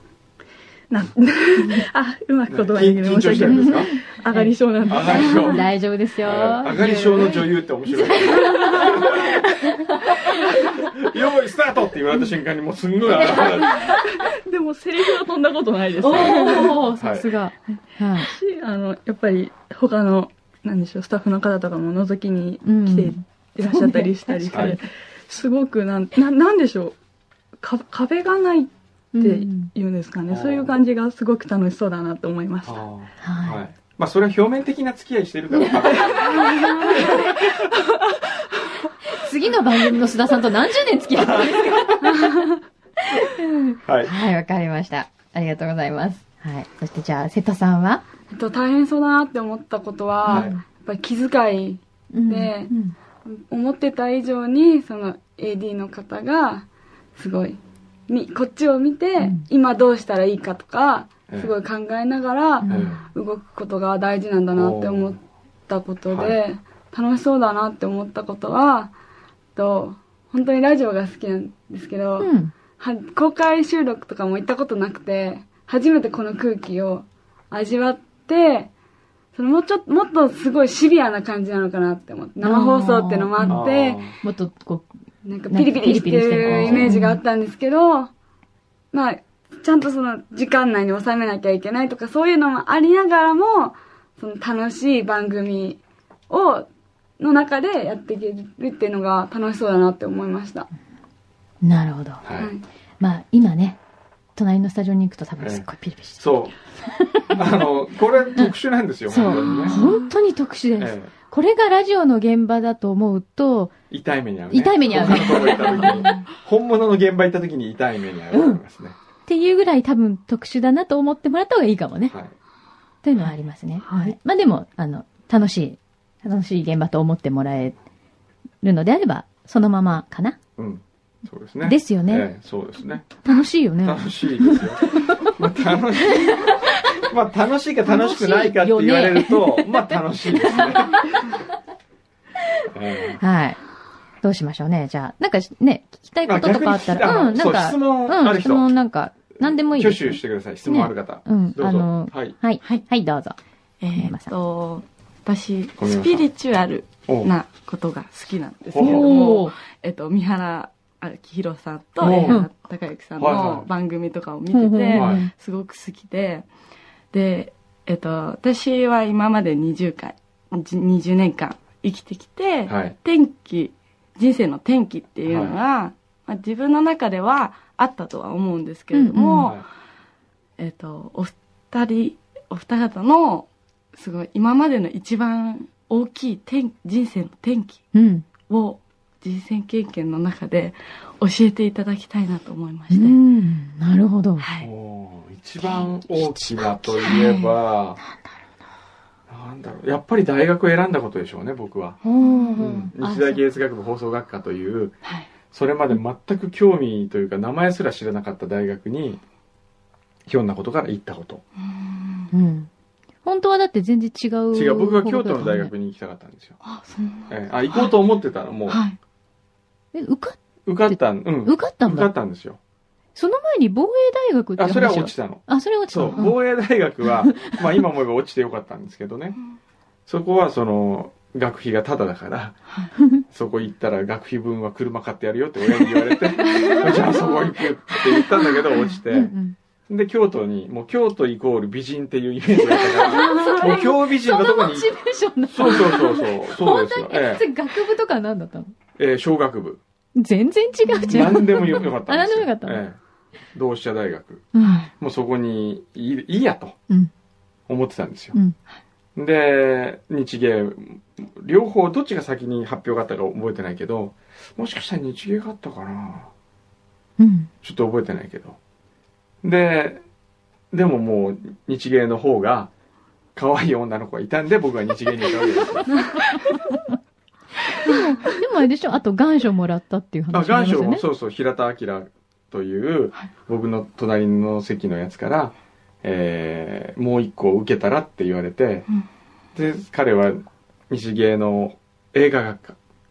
うな あうまく言葉に緊緊張してるんですか上がりそうなんで上がり症。はい大丈夫ですよ。上がり症の女優って面白い。よーい、スタートって言われた瞬間にもうすんごい上がる。すでもセリフは飛んだことないですしおお、さすが。はい。あのやっぱり他のなんでしょうスタッフの方とかも覗きに来てうんいらっしゃったりしたりして、はいすごくなんななんでしょうか壁がないってうんいうんですかね、うんそういう感じがすごく楽しそうだなと思いましたは。はいまあ、それは表面的な付き合いしてるから。い。次の番組の須田さんと何十年付き合ってるんですかはい。はい、わかりました。ありがとうございます。はい。そしてじゃあ、瀬戸さんはえっと、大変そうだなって思ったことは、はいやっぱり気遣いうんねうん思ってた以上にその AD の方がすごいみこっちを見て、うん今どうしたらいいかとかすごい。い考えながらうん動くことが大事なんだなって思ったことで、おー楽しそうだなって思ったことはと本当にラジオが好きなんですけど、うん。は公開収録とかも行ったことなくて初めてこの空気を味わってそのもうちょっともっとすごいシビアな感じなのかなって思って生放送ってのもあってもっとこう、なんかピリピリしてなんかピリピリしてるるイメージがあったんですけどまあちゃんとその時間内に収めなきゃいけないとかそういうのもありながらもその楽しい番組をの中でやっていけるっていうのが楽しそうだなって思いました。なるほど。あーははいい。まあ、今ね、隣のスタジオに行くと多分すっごいピリピリしてる。そう。あの、これ特殊なんですよ、そう本当にね。本当に特殊です。ええこれがラジオの現場だと思うと、痛い目に遭う、ね。痛い目に遭うね他のとこ行った時に 本物の現場行った時に痛い目に遭うと思いますね。っていうぐらい多分特殊だなと思ってもらった方がいいかもね。はい。というのはありますね。はいまあでも、あの、楽しい、楽しい現場と思ってもらえるのであれば、そのままかな。うん。そうですね。ですよね。ええそうですね。楽しいよね。楽しいですよ。まあ、楽しい。まあ、楽しいか楽しくないかって言われると、まあ、楽しいですね。ええはい。どうしましょうね。じゃあ、なんかね、聞きたいこととかあったら、あ逆に聞きたいうん、なんそうか、質問あうん、る質人問なんか、何でもいいです。挙手してください。質問ある方。うんどうあぞ。のはい。はい、ははいい、どうぞ。えーっと、私、ごめんなさスピいリチュアルおうなことが好きなんですけれども、ー。えーっと、三原明宏さんとおう江原孝之さんはいはのい番組とかを見ほうてほうては、いすごく好きで、で、えっと、私は今まで20回、じ20年間生きてきて、はい。天気、人生の転機っていうのが、まあ、自分の中ではあったとは思うんですけれども、はいえっと、お二人、お二方の、すごい、今までの一番大きい転人生の転機うん。を、人生経験の中で教えていただきたいなと思いまうして。ん、なるほど。はい。おー一番大きなといえば、なんだろう。やっぱり大学を選んだことでしょうね、僕は。おうんー日大芸術学部放送学科という、はい。それまで全く興味というか名前すら知らなかった大学に、ひょんなことから行ったこと。うんうん。本当はだって全然違う。違う、僕は京都の大学に行きたかったんですよ。あ、そんな。ええあ、行こうと思ってたの、もはい。え、受かっ、う、受かったん、うん。受かったん受かっだ。たんですよ。その前に防衛大学ってあ、話それは落ちたの。あ、それは落ちたその。う、防衛大学は、 まあ今思えば落ちてよかったんですけどね。そこはその、学費がタダだから、そこ行ったら学費分は車買ってやるよって親に言われて、 じゃあそこ行くって言ったんだけど落ちうんうて、んで京都に、もう京都イコール美人っていうイメージだったから、もう京美人 そのとこのモに、チそベうーションだった。そうそうそう、 そうですよ。ええ、それ学部とか何だったのえ、ええ小学部。全然違うじゃん。何でもよよかったんですよ。あ何でもよかったのええ同志社大学。うんもうそこにいいいいやとうん思ってたんですよ。うんで、日芸、両方どっちが先に発表があったか覚えてないけど、もしかしたら日芸があったかなうん。ちょっと覚えてないけど。で、でももう日芸の方が可愛い女の子がいたんで僕は日芸にいたわけですよ。でもあれでしょあと願書もらったっていう話もああ、願ります書よもね。そうそう、平田明という、僕の隣の席のやつから、えーもう一個受けたらって言われて、で、彼は西芸の映画学科。